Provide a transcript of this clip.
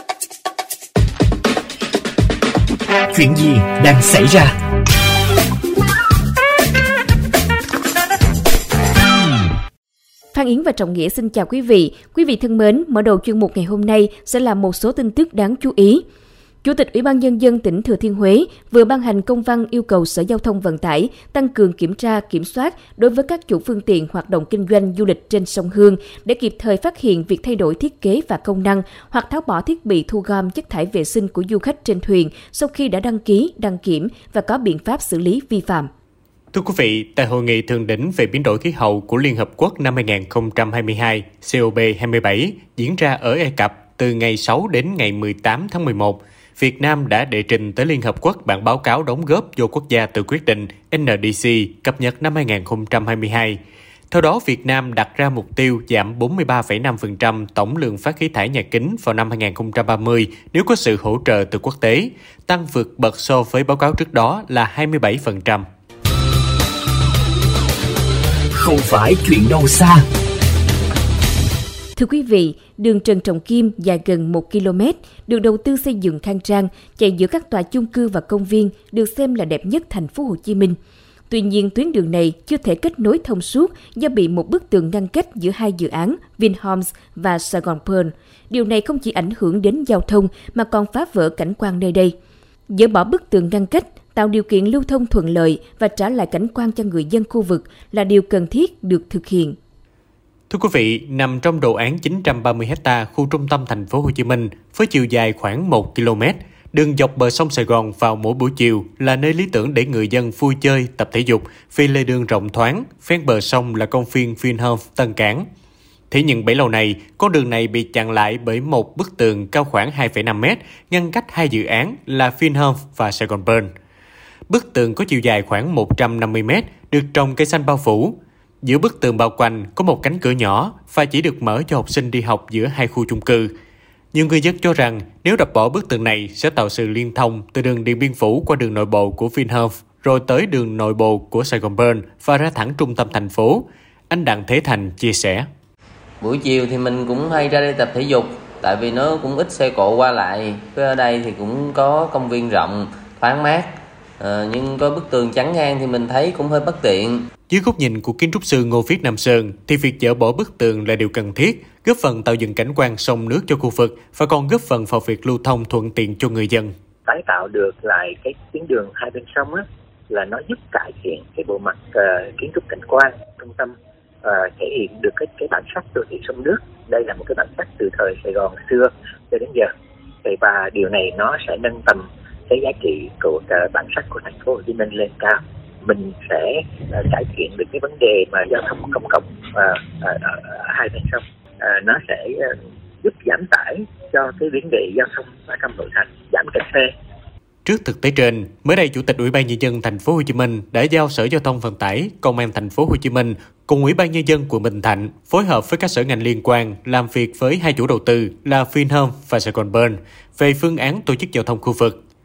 Chuyện gì đang xảy ra Phan Yến và Trọng Nghĩa xin chào quý vị. Quý vị thân mến, mở đầu chuyên mục ngày hôm nay sẽ là một số tin tức đáng chú ý. Chủ tịch Ủy ban Nhân dân tỉnh Thừa Thiên Huế vừa ban hành công văn yêu cầu Sở Giao thông Vận tải tăng cường kiểm tra, kiểm soát đối với các chủ phương tiện hoạt động kinh doanh du lịch trên sông Hương để kịp thời phát hiện việc thay đổi thiết kế và công năng hoặc tháo bỏ thiết bị thu gom chất thải vệ sinh của du khách trên thuyền sau khi đã đăng ký, đăng kiểm và có biện pháp xử lý vi phạm. Thưa quý vị, tại Hội nghị Thượng đỉnh về biến đổi khí hậu của Liên Hợp Quốc năm 2022, COP27, diễn ra ở Ai Cập từ ngày 6 đến ngày 18 tháng 11, Việt Nam đã đệ trình tới Liên Hợp Quốc bản báo cáo đóng góp vô quốc gia từ quyết định NDC cập nhật năm 2022. Theo đó, Việt Nam đặt ra mục tiêu giảm 43,5% tổng lượng phát khí thải nhà kính vào năm 2030 nếu có sự hỗ trợ từ quốc tế, tăng vượt bậc so với báo cáo trước đó là 27%. Không phải chuyện đâu xa Thưa quý vị, đường Trần Trọng Kim dài gần 1 km, được đầu tư xây dựng khang trang, chạy giữa các tòa chung cư và công viên, được xem là đẹp nhất thành phố Hồ Chí Minh. Tuy nhiên, tuyến đường này chưa thể kết nối thông suốt do bị một bức tường ngăn cách giữa hai dự án Vinhomes và Saigon Pearl. Điều này không chỉ ảnh hưởng đến giao thông mà còn phá vỡ cảnh quan nơi đây. Dỡ bỏ bức tường ngăn cách, tạo điều kiện lưu thông thuận lợi và trả lại cảnh quan cho người dân khu vực là điều cần thiết được thực hiện. Thưa quý vị, nằm trong đồ án 930 ha khu trung tâm thành phố Hồ Chí Minh với chiều dài khoảng 1 km, đường dọc bờ sông Sài Gòn vào mỗi buổi chiều là nơi lý tưởng để người dân vui chơi, tập thể dục vì lề đường rộng thoáng, ven bờ sông là công viên Vinhome Tân Cảng. Thế nhưng bấy lâu nay, con đường này bị chặn lại bởi một bức tường cao khoảng 2,5 mét ngăn cách hai dự án là Vinhome và Sài Gòn Burn. Bức tường có chiều dài khoảng 150 mét, được trồng cây xanh bao phủ, Giữa bức tường bao quanh có một cánh cửa nhỏ và chỉ được mở cho học sinh đi học giữa hai khu chung cư. Nhiều người dân cho rằng nếu đập bỏ bức tường này sẽ tạo sự liên thông từ đường Điện Biên Phủ qua đường nội bộ của Vinhome rồi tới đường nội bộ của Sài Gòn Burn và ra thẳng trung tâm thành phố. Anh Đặng Thế Thành chia sẻ. Buổi chiều thì mình cũng hay ra đây tập thể dục tại vì nó cũng ít xe cộ qua lại. Ở đây thì cũng có công viên rộng, thoáng mát. À, nhưng có bức tường chắn ngang thì mình thấy cũng hơi bất tiện. Dưới góc nhìn của kiến trúc sư Ngô Viết Nam Sơn, thì việc dỡ bỏ bức tường là điều cần thiết, góp phần tạo dựng cảnh quan sông nước cho khu vực và còn góp phần vào việc lưu thông thuận tiện cho người dân. Tái tạo được lại cái tuyến đường hai bên sông á, là nó giúp cải thiện cái bộ mặt uh, kiến trúc cảnh quan trung tâm uh, thể hiện được cái cái bản sắc đô thị sông nước đây là một cái bản sắc từ thời Sài Gòn xưa cho đến giờ và điều này nó sẽ nâng tầm cái giá trị của ờ, bản sắc của thành phố Hồ Chí Minh lên cao mình sẽ uh, cải thiện được cái vấn đề mà giao thông công cộng uh, uh, uh, hai bên sông. Uh, nó sẽ uh, giúp giảm tải cho cái vấn đề giao thông ở trong nội thành giảm kẹt xe. Trước thực tế trên, mới đây Chủ tịch Ủy ban nhân dân thành phố Hồ Chí Minh đã giao Sở Giao thông Vận tải, Công an thành phố Hồ Chí Minh cùng Ủy ban nhân dân quận Bình Thạnh phối hợp với các sở ngành liên quan làm việc với hai chủ đầu tư là Vinhome và Sài Gòn Burn về phương án tổ chức giao thông khu vực.